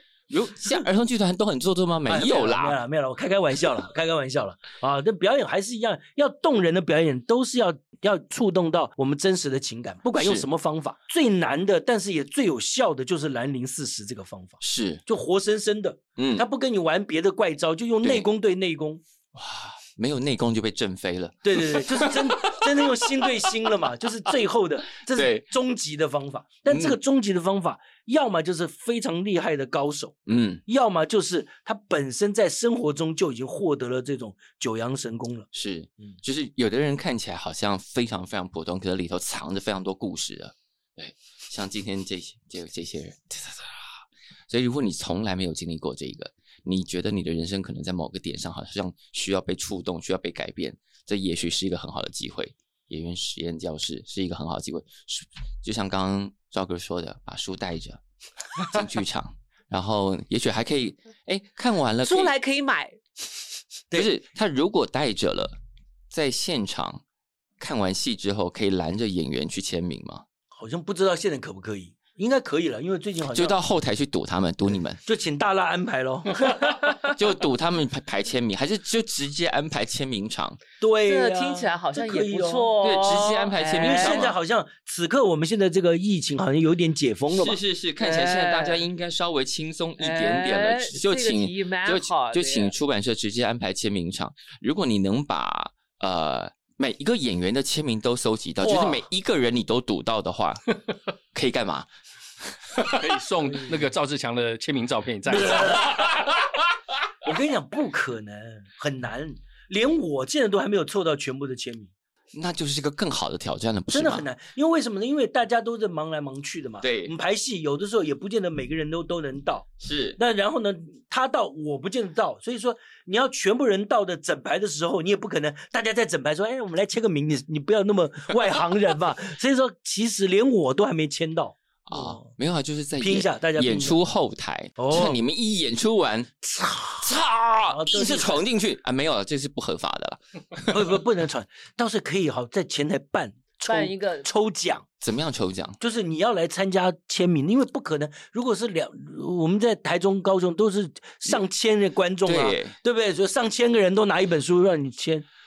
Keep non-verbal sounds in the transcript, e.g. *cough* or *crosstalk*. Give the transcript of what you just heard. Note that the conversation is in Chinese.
如像儿童剧团都很做作吗？没哎有没有啦，啦，没有啦，我开开玩笑 *laughs* 了，开开玩笑了啊！这表演还是一样，要动人的表演都是要要触动到我们真实的情感，不管用是什么方法，最难的，但是也最有效的就是兰陵四十这个方法，是，就活生生的，嗯，他不跟你玩别的怪招，就用对内功对内功。没有内功就被震飞了。对 *laughs* 对对，就是真真的用心对心了 *laughs* 嘛，就是最后的，这是对终极的方法。但这个嗯终极的方法，要么就是非常厉害的高手，嗯，要么就是他本身在生活中就已经获得了这种九阳神功了。是嗯，就是有的人看起来好像非常非常普通，可是里头藏着非常多故事啊。对，像今天这些这这些人，所以如果你从来没有经历过这个，你觉得你的人生可能在某个点上好像需要被触动，需要被改变，这也许是一个很好的机会。演员实验教室是一个很好的机会，是就像刚刚赵哥说的，把书带着进剧场，然后也许还可以，哎，看完了可以出来可以买，不是他如果带着了，在现场看完戏之后，可以拦着演员去签名吗？好像不知道现在可不可以，应该可以了，因为最近好像就到后台去堵他们，堵你们，就请大辣安排 *laughs* 喽。就堵他们排排签名，还是就直接安排签名场？对呀、这听起来好像这可以也不哦错、哦哎对直接安排签名因为照现在嘛好像此刻我们现在这个疫情好像有点解封了嘛是，是是，看起来现在大家哎应该稍微轻松一点点了，哎就这个请提议蛮就好就的请耶出版社直接安排签名场。如果你能把呃每一个演员的签名都搜集到，就是哇每一个人你都堵到的 *laughs* 话，可以干嘛？可以送那个赵志强的签名照片在。我跟你讲，不可能，很难，连我现在都还没有凑到全部的签名，那就是一个更好的挑战了，不是真的很吗。难。因为为什么呢？因为大家都在忙来忙去的嘛。对我们排戏有的时候也不见得每个人都都能到。是，那然后呢，他到我不见得到，所以说你要全部人到的整排的时候，你也不可能大家在整排说，哎，我们来签个名，你你不要那 *laughs* 么外行人嘛。所以说，其实连我都还没签 *laughs* 到啊、哦没有啊，就是在拼一演下大家拼演一下出后台，哦就是你们一演出完，啊操，对硬是对对闯进去啊，没有了，这是不合法的了。不不不能传，倒是可以好在前台办抽办一个抽奖，怎么样抽奖？就是你要来参加签名，因为不可能，如果是两我们在台中、高中都是上千的观众啊，对对不对？所以上千个人都拿一本书让你签，